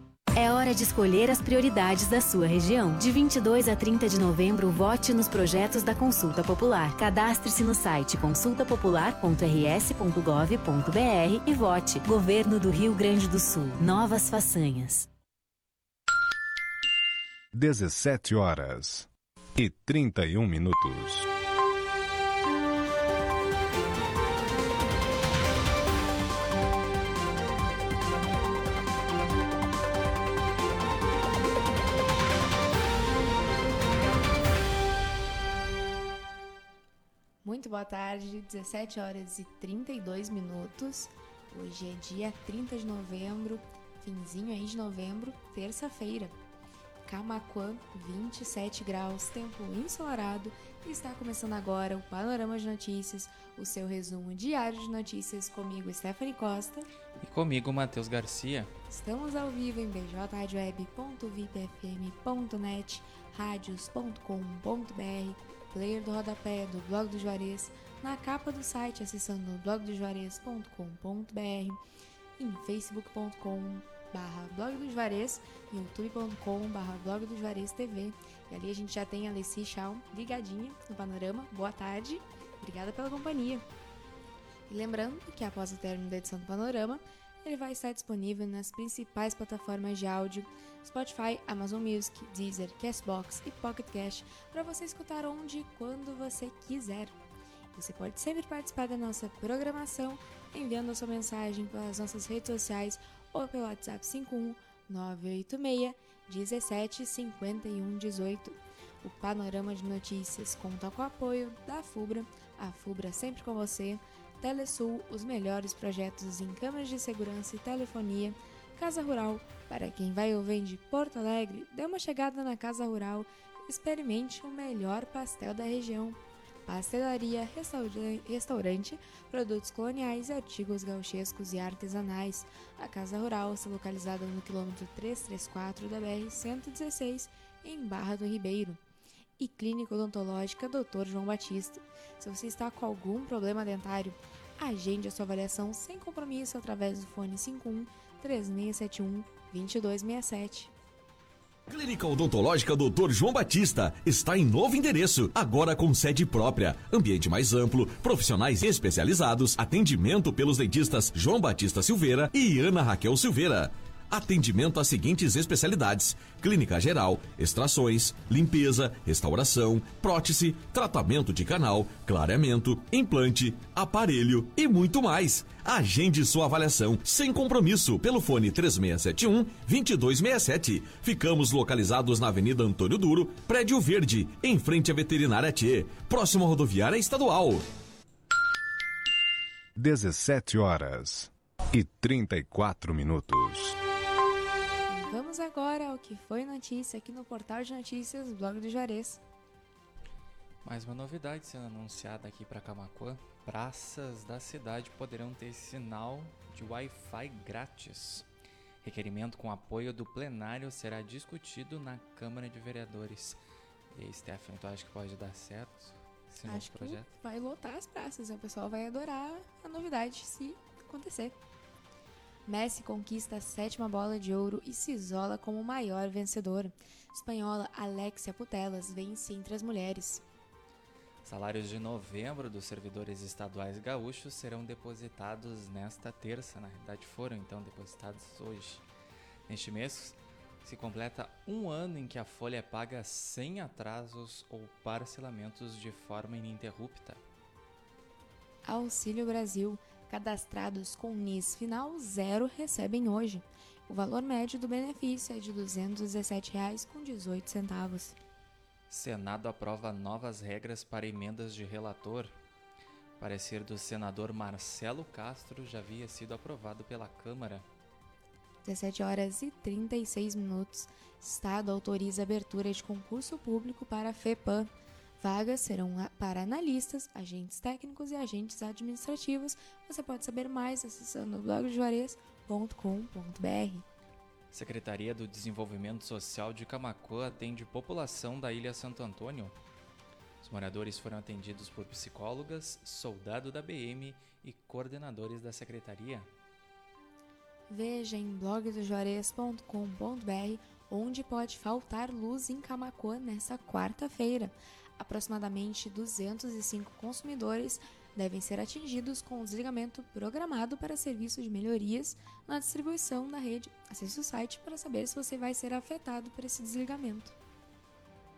É hora de escolher as prioridades da sua região. De 22 a 30 de novembro, vote nos projetos da Consulta Popular. Cadastre-se no site consultapopular.rs.gov.br e vote. Governo do Rio Grande do Sul. Novas façanhas. 17 horas e 31 minutos. Muito boa tarde, 17 horas e 32 minutos. Hoje é dia 30 de novembro, finzinho aí de novembro, terça-feira. Camaquã, 27 graus, tempo ensolarado. Está começando agora o Panorama de Notícias, o seu resumo diário de notícias comigo, Stephanie Costa. E comigo, Matheus Garcia. Estamos ao vivo em bjradioweb.vipfm.net, radios.com.br, player do rodapé do Blog do Juarez, na capa do site acessando blogdojuarez.com.br, em facebook.com barra blog do Juarez, youtube.com barra blog do Juarez TV. E ali a gente já tem a Alessi Chau ligadinha no panorama. Boa tarde, obrigada pela companhia. E lembrando que após o término da edição do Panorama, ele vai estar disponível nas principais plataformas de áudio, Spotify, Amazon Music, Deezer, Castbox e Pocket Cash, para você escutar onde e quando você quiser. Você pode sempre participar da nossa programação enviando a sua mensagem pelas nossas redes sociais ou pelo WhatsApp 51 986 17 51 18. O Panorama de Notícias conta com o apoio da FUBRA, a FUBRA sempre com você, Telesul, os melhores projetos em câmeras de segurança e telefonia, Casa Rural, para quem vai ou vem de Porto Alegre, dê uma chegada na Casa Rural experimente o melhor pastel da região. Pastelaria, restaurante, produtos coloniais e artigos gauchescos e artesanais. A Casa Rural está localizada no quilômetro 334 da BR-116, em Barra do Ribeiro. E Clínica Odontológica Dr. João Batista. Se você está com algum problema dentário, agende a sua avaliação sem compromisso através do fone 51 3671 2267. Clínica Odontológica Dr. João Batista está em novo endereço, agora com sede própria, ambiente mais amplo, profissionais especializados, atendimento pelos dentistas João Batista Silveira e Ana Raquel Silveira. Atendimento às seguintes especialidades: clínica geral, extrações, limpeza, restauração, prótese, tratamento de canal, clareamento, implante, aparelho e muito mais. Agende sua avaliação sem compromisso pelo fone 3671 2267. Ficamos localizados na Avenida Antônio Duro, Prédio Verde, em frente à Veterinária T, próximo à rodoviária estadual. 17 horas e 34 minutos. Vamos agora ao que foi notícia aqui no portal de notícias Blog do Juarez. Mais uma novidade sendo anunciada aqui para Camacuã: praças da cidade poderão ter sinal de Wi-Fi grátis. Requerimento com apoio do plenário será discutido na Câmara de Vereadores. E aí, Stephanie, tu acha que pode dar certo esse Acho novo projeto? que vai lotar as praças, o pessoal vai adorar a novidade se acontecer. Messi conquista a sétima bola de ouro e se isola como o maior vencedor. Espanhola Alexia Putelas vence entre as mulheres. Salários de novembro dos servidores estaduais gaúchos serão depositados nesta terça, na realidade foram então depositados hoje. Neste mês se completa um ano em que a folha é paga sem atrasos ou parcelamentos de forma ininterrupta. Auxílio Brasil. Cadastrados com NIS final zero recebem hoje. O valor médio do benefício é de R$ 217,18. Senado aprova novas regras para emendas de relator. Parecer do senador Marcelo Castro já havia sido aprovado pela Câmara. 17 horas e 36 minutos. Estado autoriza abertura de concurso público para a FEPAM. Vagas serão para analistas, agentes técnicos e agentes administrativos. Você pode saber mais acessando blogdejuarez.com.br. Secretaria do Desenvolvimento Social de Camacuã atende população da Ilha Santo Antônio. Os moradores foram atendidos por psicólogas, soldado da BM e coordenadores da secretaria. Veja em blogdojuarez.com.br onde pode faltar luz em Camacuã nesta quarta-feira. Aproximadamente 205 consumidores devem ser atingidos com o desligamento programado para serviço de melhorias na distribuição da rede. Acesse o site para saber se você vai ser afetado por esse desligamento.